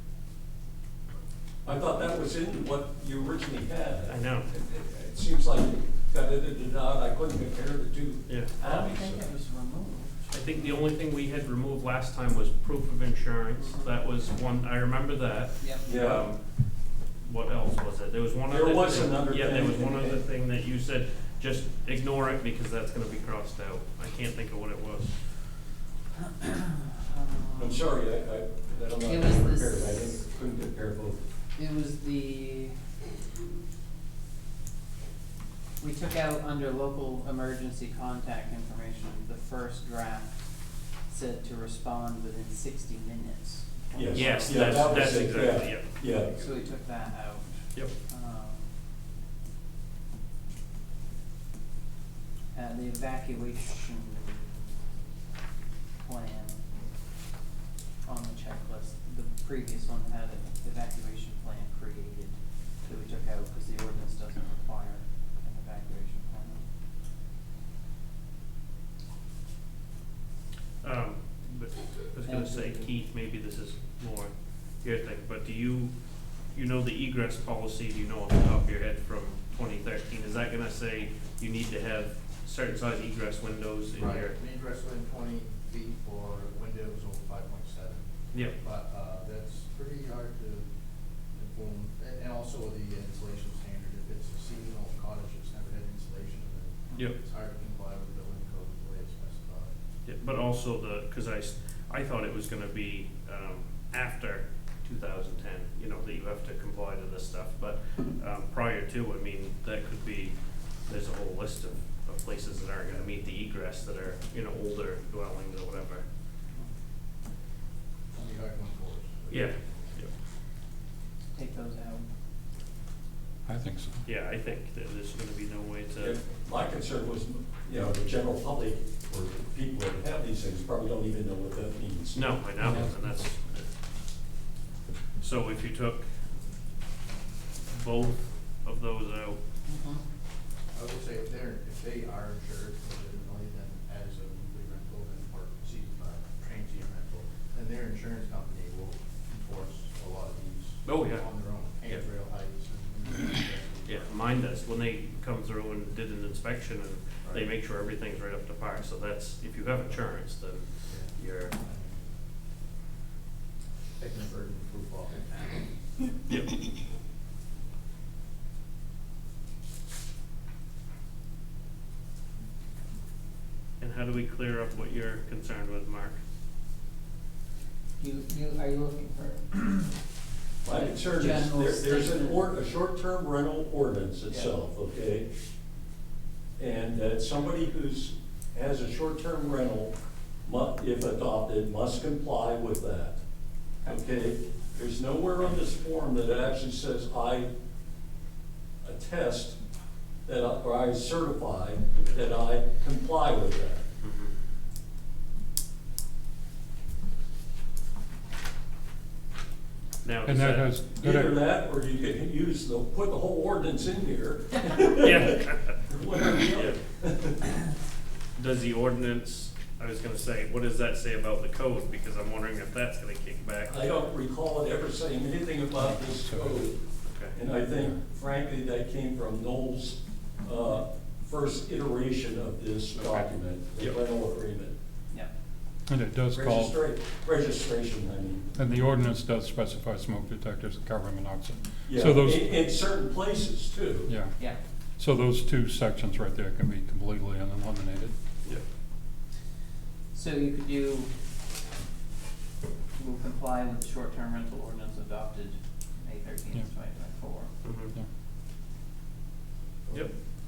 I thought that was in what you originally had. I know. It- It it seems like you got edited out, I couldn't compare the two. Yeah. Um, I don't think it was removed. I think the only thing we had removed last time was proof of insurance. That was one, I remember that. Yep. Yeah, Um, What else was it? There was one other There thing. was another Yeah, there thing. was one other thing that you said, just ignore it because that's gonna be crossed out. I can't think of what it was. Um, I'm sorry, I, I, I'm not It was prepared, this- I didn't, couldn't compare both. It was the, we took out under local emergency contact information, the first draft said to respond within sixty minutes. Yes. Yes, Yeah, that's, that was that's it, exactly, yeah. it. Yeah, So we took that out. Yep. Um, Uh, the evacuation plan on the checklist, the previous one had an evacuation plan created that we took out because the ordinance doesn't require an evacuation plan. Um, but I was gonna say, Keith, maybe this is more your thing, but do you, you know the egress policy, do you know off the top of your head from twenty thirteen? Is that gonna say you need to have certain size egress windows in Right, your? an egress within twenty feet for windows over five point seven, Yep, but, uh, that's pretty hard to inform, and, and also the insulation standard, if it's a seasonal cottage that's never had insulation, then yep. it's hard to comply with building code the way it's specified. Yeah, But also the, because I, s- I thought it was gonna be, um, after two thousand ten, you know, that you have to comply to this stuff, but, um, prior to, I mean, that could be, there's a whole list of, of places that aren't gonna meet the egress that are, you know, older dwellings or whatever. It'll be hard to enforce. Yeah, Take those out. I think so. yeah, I think that there's gonna be no way to, If- my concern was, you know, the general public or the people that have these things probably don't even know what that means. no, I know, and that's. So if you took both of those out, Mm-hmm. I would say if they're, if they are insured legitimately, then as a weekly rental and or season, uh, transient rental, then their insurance company will enforce a lot of these. Oh, yeah. On their own, Yeah. handrail heights and. yeah, mine does, when they come through and did an inspection and they Right. make sure everything's right up to par, so that's, if you have insurance, then Yeah. you're, I mean, Taking the burden of proof off. yep. And how do we clear up what you're concerned with, Mark? You, you, are you looking for? My concern is, General there- there's an statement. ord, a short-term rental ordinance Yeah. itself, okay? And that somebody who's, has a short-term rental, mu, if adopted, must comply with that, okay? There's nowhere on this form that actually says I attest that, I- or I certify that I comply with that. Mm-hmm. Now, does And that has, Either that, that, or you could use the, put the whole ordinance in here. Yeah. One or the other. Does the ordinance, I was gonna say, what does that say about the code, because I'm wondering if that's gonna kick back. I don't recall it ever saying anything about this code, Okay, and I think frankly, that came from Noel's, uh, first iteration of this Okay. document, the Yep. rental agreement. Yep. and it does call, Registra- registration, I mean. and the ordinance does specify smoke detectors and carbon monoxide. Yeah, So those, In, in certain places too. yeah, Yeah. so those two sections right there can be completely eliminated. yeah, So you could do, will comply with the short-term rental ordinance adopted May thirteenth, Yeah. Mm-hmm. twenty twenty-four. mhm, Yeah. yep.